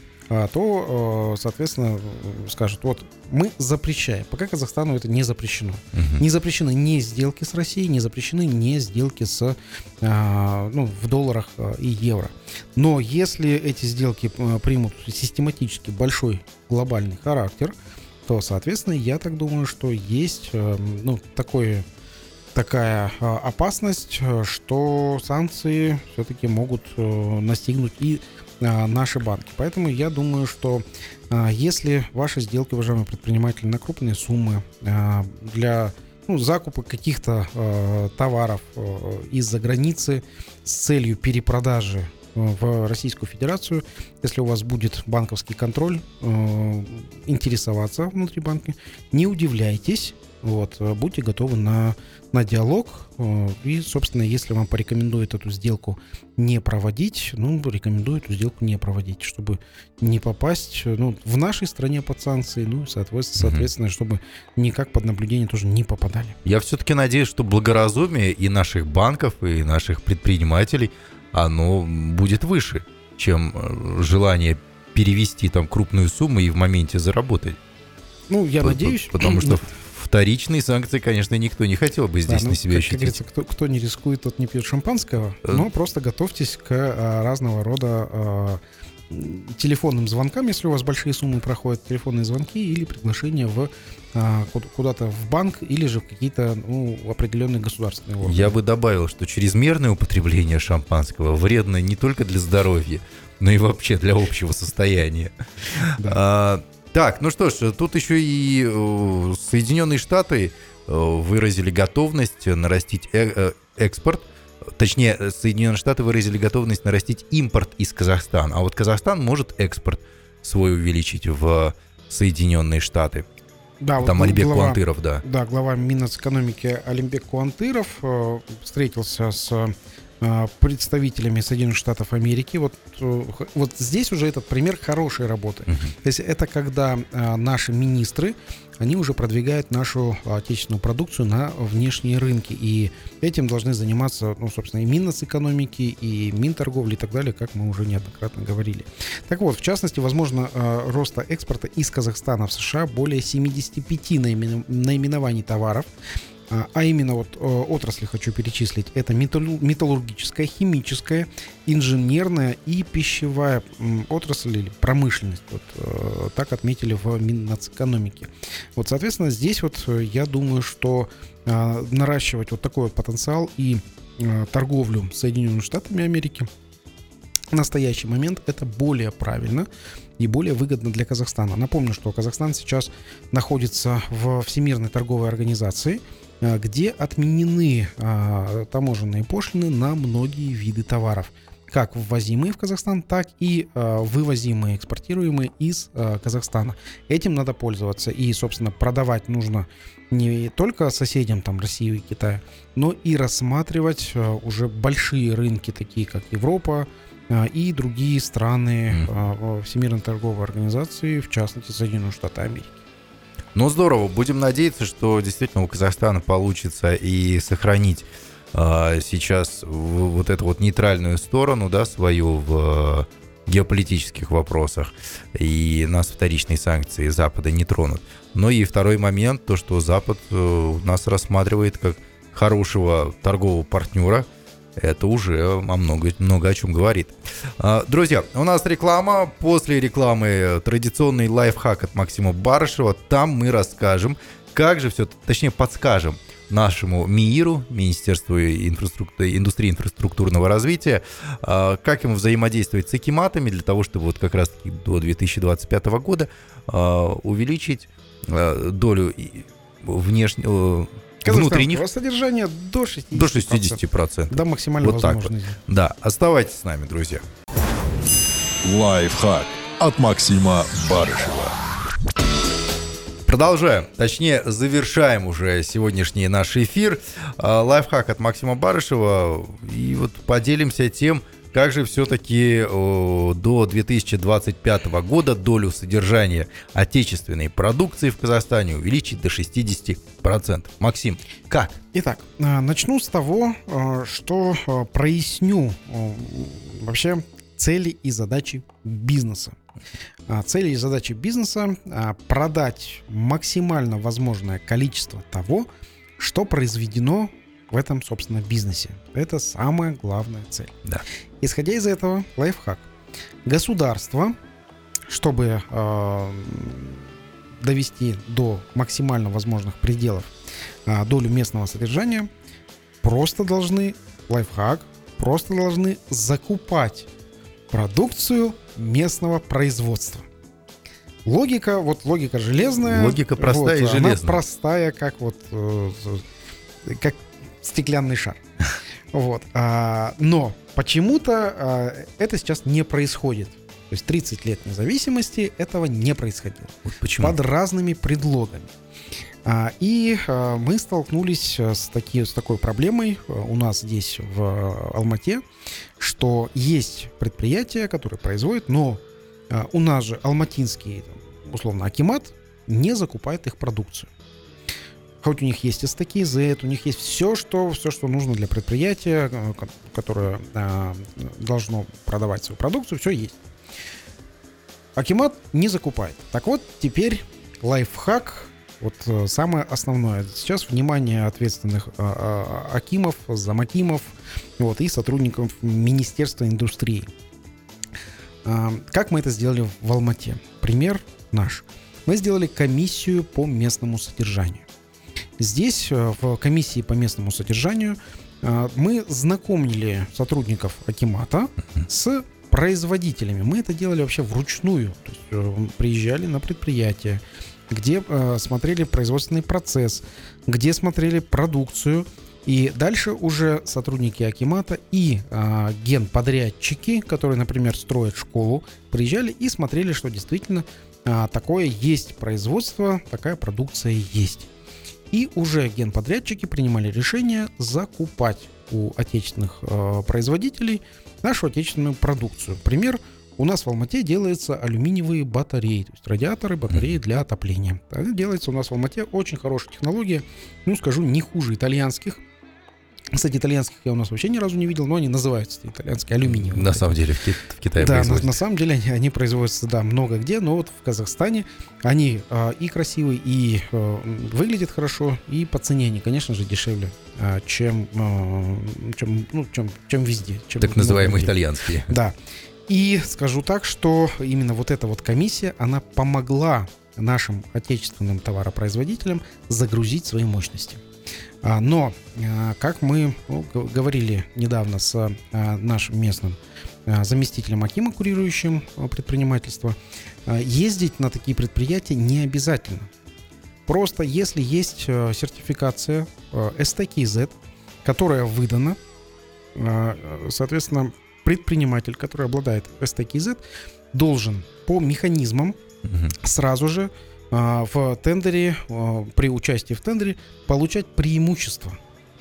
то, э, соответственно, скажут, вот мы запрещаем. Пока Казахстану это не запрещено. Угу. Не запрещены ни сделки с Россией, не запрещены ни сделки с, а, ну, в долларах и евро. Но если эти сделки примут систематически большой глобальный характер, то, соответственно, я так думаю, что есть ну, такое, такая а, опасность, э, что санкции все-таки могут э, настигнуть и а, наши банки. Поэтому я думаю, что а, если ваши сделки, уважаемые предприниматели, на крупные суммы для ну, закупа каких-то товаров из-за границы с целью перепродажи в Российскую Федерацию, если у вас будет банковский контроль, интересоваться внутри банка, не удивляйтесь, вот, будьте готовы на, на диалог. Э, и, собственно, если вам порекомендуют эту сделку не проводить, ну, рекомендую эту сделку не проводить, чтобы не попасть ну, в нашей стране под санкции, ну, соответственно, соответственно, чтобы никак под наблюдение тоже не попадали. Я все-таки надеюсь, что благоразумие и наших банков, и наших предпринимателей – оно будет выше, чем э, желание перевести там крупную сумму и в моменте заработать. Ну, я надеюсь. Потому что вторичные санкции, конечно, никто не хотел бы здесь да, ну, на себя как, ощутить. Как говорится, кто, кто не рискует, тот не пьет шампанского. Э. Но просто готовьтесь к а, разного рода а, телефонным звонкам, если у вас большие суммы проходят телефонные звонки или приглашения в а, куда-то в банк или же в какие-то ну, определенные государственные органы. Я бы добавил, что чрезмерное употребление шампанского вредно не только для здоровья, но и вообще для общего состояния. Да. Так, ну что ж, тут еще и э, Соединенные Штаты э, выразили готовность нарастить э экспорт – точнее, Соединенные Штаты выразили готовность нарастить импорт из Казахстана, а вот Казахстан может экспорт свой увеличить в Соединенные Штаты. Да, Там вот Алимбек глава, Куантыров, да. Да, глава Минэкономики Алимбек Куантыров э, встретился с э, представителями Соединенных Штатов Америки. Вот, э, вот здесь уже этот пример хорошей работы. Uh-huh. То есть это когда э, наши министры они уже продвигают нашу отечественную продукцию на внешние рынки. И этим должны заниматься, ну, собственно, и Минэкономики, и Минторговли и так далее, как мы уже неоднократно говорили. Так вот, в частности, возможно, э, роста экспорта из Казахстана в США более 75 наименований товаров, А, а именно вот отрасли хочу перечислить. Это металлургическая, химическая, инженерная и пищевая отрасль или промышленность. Вот так отметили в Миннацэкономике. Вот, соответственно, здесь вот я думаю, что наращивать вот такой вот потенциал и торговлю с Соединенными Штатами Америки – в настоящий момент это более правильно и более выгодно для Казахстана. Напомню, что Казахстан сейчас находится в Всемирной торговой организации, э, где отменены а, таможенные пошлины на многие виды товаров как ввозимые в Казахстан, так и э, вывозимые, экспортируемые из э, Казахстана. Этим надо пользоваться. И, собственно, продавать нужно не только соседям там России и Китая, но и рассматривать э, уже большие рынки, такие как Европа, а, и другие страны. Всемирной торговой организации, в частности Соединенные Штаты Америки. Ну здорово, будем надеяться, что действительно у Казахстана получится и сохранить а, сейчас вот эту вот нейтральную сторону, да, свою в геополитических вопросах, и нас вторичные санкции Запада не тронут. Но и второй момент, то, что Запад э, нас рассматривает как хорошего торгового партнера, это уже о много, много о чем говорит. А, друзья, у нас реклама. После рекламы традиционный лайфхак от Максима Барышева. Там мы расскажем, как же все, точнее подскажем нашему МИИРу, Министерству инфраструктуры, индустрии инфраструктурного развития, а, как ему взаимодействовать с экиматами для того, чтобы вот как раз до 2025 года а, увеличить долю внешнего внутренних... содержания до 60%. До 60%. До максимально вот. Так вот. Да, оставайтесь с нами, друзья. Лайфхак от Максима Барышева. Продолжаем, точнее завершаем уже сегодняшний наш эфир. А, лайфхак от Максима Барышева. И вот поделимся тем, как же все-таки до 2025 года долю содержания отечественной продукции в Казахстане увеличить до 60%? Максим, как? Итак, а, начну с того, а, что а, проясню вообще цели и задачи бизнеса. Цели и задачи бизнеса – продать максимально возможное количество того, что произведено в этом, собственно, бизнесе. Это самая главная цель. Да. Исходя из этого, лайфхак. Государство, чтобы э, довести до максимально возможных пределов э, долю местного содержания, просто должны, лайфхак, просто должны закупать продукцию местного производства. Логика, вот логика железная. Логика простая вот, и железная. Она простая, как вот э, как стеклянный шар. Вот. А, но почему-то а, это сейчас не происходит. То есть 30 лет независимости этого не происходило. Вот почему? Под разными предлогами. А, и а, мы столкнулись с, таки, с такой проблемой а, у нас здесь в Алмате, что есть предприятия, которые производят, но а, у нас же алматинский, условно, Акимат не закупает их продукцию. Хоть у них есть STK, у них есть все, что, все, что нужно для предприятия, э, которое э, должно продавать свою продукцию, все есть. Акимат не закупает. Так вот, теперь лайфхак, вот э, самое основное. Сейчас внимание ответственных э, акимов, замакимов вот, и сотрудников Министерства индустрии. Как мы это сделали в Алмате? Пример наш. Мы сделали комиссию по местному содержанию. Здесь, э, в комиссии по местному содержанию, э, мы знакомили сотрудников Акимата с производителями. Мы это делали вообще вручную. То есть э, приезжали на предприятие, где смотрели производственный процесс, где смотрели продукцию. И дальше уже сотрудники Акимата и а, генподрядчики, которые, например, строят школу, приезжали и смотрели, что действительно а, такое есть производство, такая продукция есть. И уже генподрядчики принимали решение закупать у отечественных э, производителей нашу отечественную продукцию. Пример, у нас в Алмате делаются алюминиевые батареи, то есть радиаторы, батареи для отопления. Это делается у нас в Алмате очень хорошая технология, ну скажу, не хуже итальянских. Кстати, итальянских я у нас вообще ни разу не видел, но они называются итальянские алюминиевые. На самом деле в, Ки- в Китае Да, на, на самом деле они, они производятся, да, много где, но вот в Казахстане они а, и красивые, и м, выглядят хорошо, и по цене они, конечно же, дешевле, а, чем, а, чем, ну, чем, чем везде. чем Так называемые где. итальянские. Да. И скажу так, что именно вот эта вот комиссия, она помогла нашим отечественным товаропроизводителям загрузить свои мощности. А, Но, а, как мы говорили недавно с а, нашим местным заместителем Акима, курирующим предпринимательство, ездить на такие предприятия не обязательно. Просто если есть сертификация STKZ, которая выдана, соответственно, предприниматель, который обладает STKZ, должен по механизмам Мгм. сразу же в тендере, а, при участии в тендере получать преимущество.